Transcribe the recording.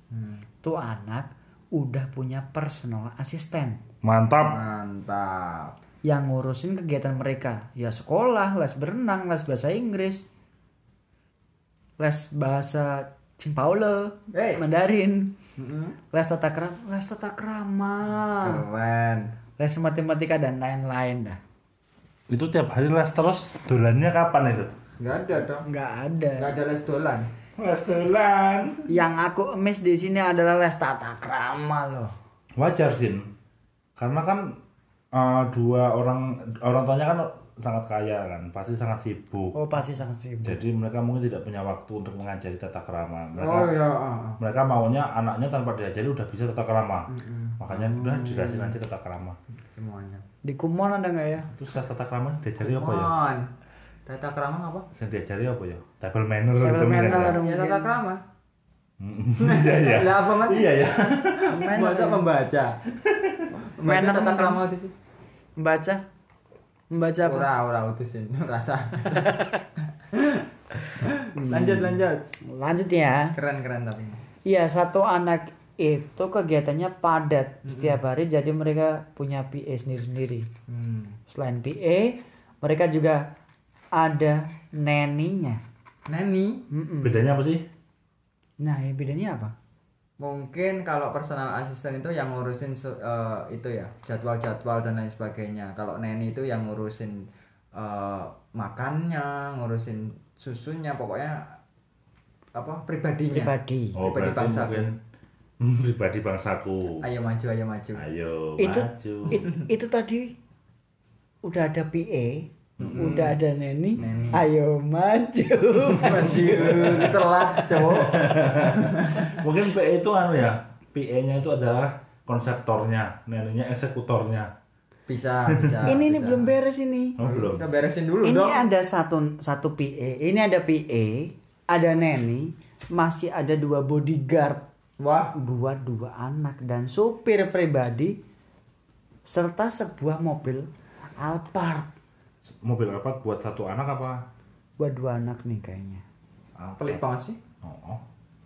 Hmm. Tuh anak udah punya personal assistant. Mantap. Mantap. yang ngurusin kegiatan mereka. Ya sekolah, les berenang, les bahasa Inggris, les bahasa Cimpaule, Hey. Mandarin, Mm-mm. les tata kerama, les tata krama, Keren. les matematika dan lain-lain dah. Itu tiap hari les terus dolannya kapan itu? Enggak ada dong. Nggak ada. Enggak ada les dolan. Les dolan. Yang aku emis di sini adalah les tata krama loh. Wajar Sin. Karena kan eh, dua orang orang tuanya kan sangat kaya kan, pasti sangat sibuk. Oh pasti sangat sibuk. Jadi mereka mungkin tidak punya waktu untuk mengajari tata krama. Mereka Oh iya. ah, ah. mereka maunya anaknya tanpa diajari udah bisa tata krama. Makanya udah dijelasin aja tata krama. Semuanya. Di Kumon ada nggak ya? Terus les tata krama diajari apa ya? Mon. Tata krama apa? Yang diajari apa ya? Table manner Table gitu mungkin manner. ya. Ya tata krama. Iya ya. Lah apa mas? Iya ya. Masa membaca. Membaca Manner tata mungkin. krama itu sih. Membaca, membaca Iya, apa? Ora ora utusin rasa. lanjut lanjut Lanjut ya. Hmm. keren keren tapi Iya, satu anak itu kegiatannya padat Mm-hmm. setiap hari jadi mereka punya PA sendiri-sendiri. hmm. Selain PA, mereka juga ada neninya. Nani Mm-mm. Bedanya apa sih? Nah, ya bedanya apa? mungkin kalau personal assistant itu yang ngurusin se- eh, itu ya jadwal-jadwal dan lain sebagainya kalau neni itu yang ngurusin eh, makannya ngurusin susunya pokoknya apa pribadinya Pribadi. Oh, Pribadi berarti bangsaku. mungkin Hmm, pribadi bangsaku. ayo maju ayo maju Oh, Ayo, Itu- maju. It- itu tadi udah ada PA, udah ada neni. Neni. Ayo maju. maju telat cowok Mungkin PE itu anu ya, PE-nya itu adalah konseptornya, neneknya eksekutornya. bisa bisa ini nih Nah, bisa. belum beres ini. Oh, belum. Kita beresin dulu ini dong ada satu satu PA, ini ada PA, ada neni, masih ada dua bodyguard wah buat dua anak dan supir pribadi serta sebuah mobil Alphard Mobil Alphard buat satu anak apa? buat dua anak nih kayaknya. Alphard. pelit banget sih Oh, oh.